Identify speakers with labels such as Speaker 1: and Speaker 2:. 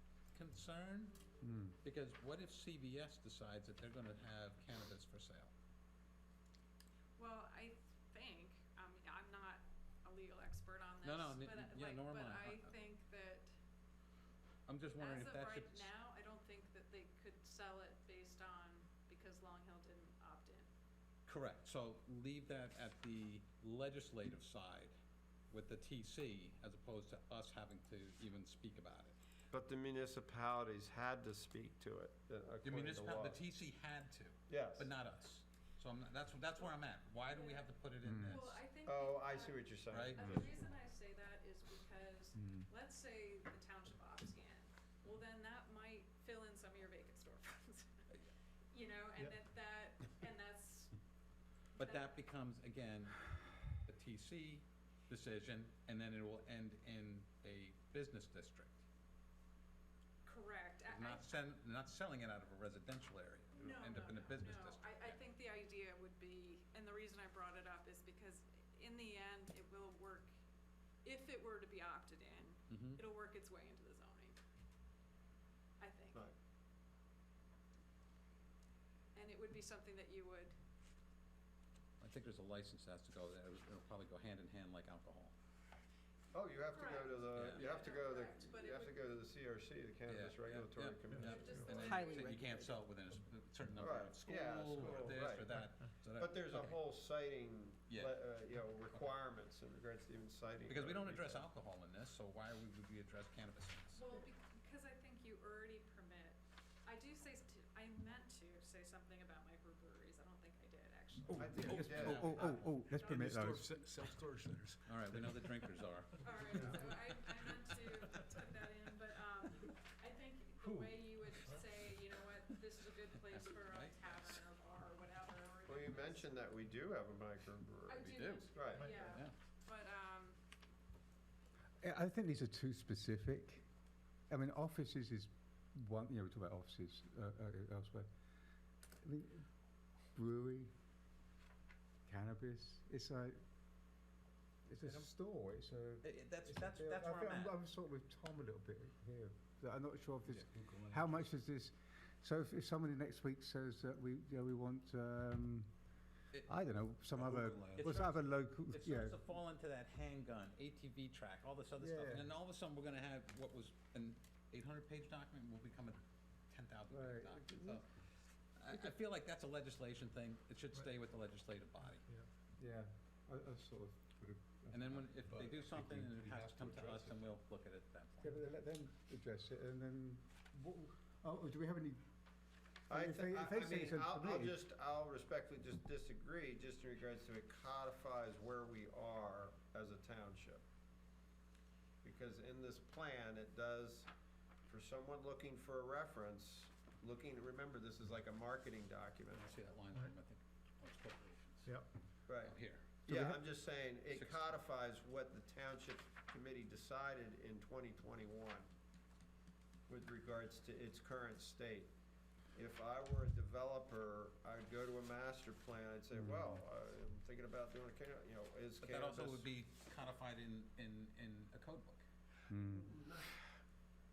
Speaker 1: concern, because what if CVS decides that they're gonna have cannabis for sale?
Speaker 2: Well, I think, I mean, I'm not a legal expert on this,
Speaker 1: No, no, n-
Speaker 2: but I-
Speaker 1: n- yeah,
Speaker 2: like,
Speaker 1: nor am
Speaker 2: but
Speaker 1: I.
Speaker 2: I think that
Speaker 1: I'm just wondering
Speaker 2: as
Speaker 1: if
Speaker 2: of
Speaker 1: that should.
Speaker 2: right now, I don't think that they could sell it based on, because Long Hill didn't opt in.
Speaker 1: Correct, so leave that at the legislative side with the TC, as opposed to us having to even speak about it.
Speaker 3: But the municipalities had to speak to it,
Speaker 1: The
Speaker 3: uh, according to
Speaker 1: municipal,
Speaker 3: law.
Speaker 1: the TC had to.
Speaker 3: Yes.
Speaker 1: But not us. So I'm, not- that's, that's where I'm at. Why do we have to put it in this?
Speaker 2: Well, I think.
Speaker 3: Oh,
Speaker 2: that,
Speaker 3: I
Speaker 2: uh,
Speaker 3: see what you're
Speaker 1: Right.
Speaker 3: saying.
Speaker 2: Uh, The reason I say that is because, let's say the township opts in, well, then that might fill in some of your vacant storefronts. You know, and
Speaker 3: Yep.
Speaker 2: that, that, and that's,
Speaker 1: But that becomes, again, a TC decision, and then it will end in a business district.
Speaker 2: Correct. I- I-
Speaker 1: Not send, not selling it out of a residential area. It'll
Speaker 2: No,
Speaker 1: End
Speaker 2: no,
Speaker 1: up in a
Speaker 2: no,
Speaker 1: business
Speaker 2: no.
Speaker 1: district.
Speaker 2: I, I think the idea would be, and the reason I brought it up is because in the end, it will work, if it were to be opted in,
Speaker 1: Mhm.
Speaker 2: it'll work its way into the zoning. I think.
Speaker 3: Right.
Speaker 2: And it would be something that you would,
Speaker 1: I think there's a license that has to go there. It'll probably go hand in hand like alcohol.
Speaker 3: Oh, you have to go to the,
Speaker 1: Correct.
Speaker 3: you have to go to
Speaker 2: Correct, but it
Speaker 3: the, you have to
Speaker 2: would-
Speaker 3: go to the CRC, the
Speaker 1: Yeah,
Speaker 3: Cannabis
Speaker 1: yeah, yeah,
Speaker 3: Regulatory
Speaker 1: yeah.
Speaker 3: Commission.
Speaker 2: Just
Speaker 3: you know.
Speaker 2: the-
Speaker 4: Highly
Speaker 1: You can't
Speaker 4: regulated.
Speaker 1: sell it within a s- certain number of
Speaker 3: Right, yeah,
Speaker 1: school, or
Speaker 3: school,
Speaker 1: this, or
Speaker 3: right.
Speaker 1: that. so that-
Speaker 3: But there's a
Speaker 1: okay.
Speaker 3: whole citing, le-
Speaker 1: Yeah.
Speaker 3: uh, you know, requirements in regards to even citing.
Speaker 1: Because we don't
Speaker 3: other
Speaker 1: address
Speaker 3: retail.
Speaker 1: alcohol in this, so why would we address cannabis in this?
Speaker 2: well, because I think you already permit, I do say, st- I meant to say something about microbreweries. I don't think I did, actually.
Speaker 3: I think it did.
Speaker 5: Oh, oh, oh, oh, let's permit
Speaker 6: Store-
Speaker 5: those.
Speaker 6: se- Self-storage centers.
Speaker 1: All right, we know the drinkers are.
Speaker 2: All right, so I, I meant to put that in, but, um, I think the way you would say, you know what, this is a good place for a tavern or bar or whatever. or
Speaker 3: Well, you
Speaker 2: this-
Speaker 3: mentioned that we do have a
Speaker 2: I
Speaker 3: microbrewery.
Speaker 1: We
Speaker 2: do,
Speaker 1: do.
Speaker 2: mention-
Speaker 3: Right.
Speaker 2: yeah,
Speaker 1: Yeah.
Speaker 2: but, um,
Speaker 5: I I think these are too specific. I mean, offices is one, you know, we talk about offices uh, uh, elsewhere. I mean, brewery, cannabis, it's like, it's a
Speaker 1: Adam?
Speaker 5: store, it's a.
Speaker 1: That's,
Speaker 5: it's a
Speaker 1: that's,
Speaker 5: build-
Speaker 1: that's
Speaker 5: I
Speaker 1: where I'm
Speaker 5: think
Speaker 1: at.
Speaker 5: I'm sort of with Tom a little bit here. that I'm not sure if this, how much is this? So if, if somebody next week says that we, you know, we want, um,
Speaker 1: It-
Speaker 5: I don't know, some other,
Speaker 6: overlay.
Speaker 1: It
Speaker 5: what's
Speaker 1: starts-
Speaker 5: other local,
Speaker 1: It
Speaker 5: yeah.
Speaker 1: starts to fall into that handgun, ATV track, all this other stuff,
Speaker 5: Yeah.
Speaker 1: and then all of a sudden, we're gonna have what was an eight hundred page document will become a ten thousand page
Speaker 5: Right.
Speaker 1: document, so. I, I feel like that's a legislation thing, it should stay with the legislative body,
Speaker 5: Yeah, I, I sort of. would have-
Speaker 1: and then when, if they do something
Speaker 6: we-
Speaker 1: and it
Speaker 6: we
Speaker 1: has
Speaker 6: have
Speaker 1: to
Speaker 6: to
Speaker 1: come to
Speaker 6: address
Speaker 1: us, then we'll look at it at that
Speaker 5: Yeah,
Speaker 1: point.
Speaker 5: but then let them address it, and then, what, oh, do we have any?
Speaker 3: I
Speaker 5: if they-
Speaker 3: think, I
Speaker 5: if they
Speaker 3: I
Speaker 5: say it's
Speaker 3: mean, I'll, I'll
Speaker 5: permitted-
Speaker 3: just, I'll respectfully just disagree, just in regards to it codifies where we are as a township. Because in this plan, it does, for someone looking for a reference, looking, remember, this is like a marketing document.
Speaker 1: See that line item, I think, oh, it's corporations,
Speaker 6: Yep.
Speaker 3: Right.
Speaker 1: Oh, here,
Speaker 5: we
Speaker 3: Yeah,
Speaker 5: have-
Speaker 3: I'm just saying, it
Speaker 1: Six.
Speaker 3: codifies what the township committee decided in 2021 with regards to its current state. If I were a developer, I'd go to a master plan, I'd
Speaker 5: Mm-hmm.
Speaker 3: say, well, I'm thinking about doing a, canna- you know, is
Speaker 1: but that also
Speaker 3: cannabis
Speaker 1: would be codified in, in, in a code book.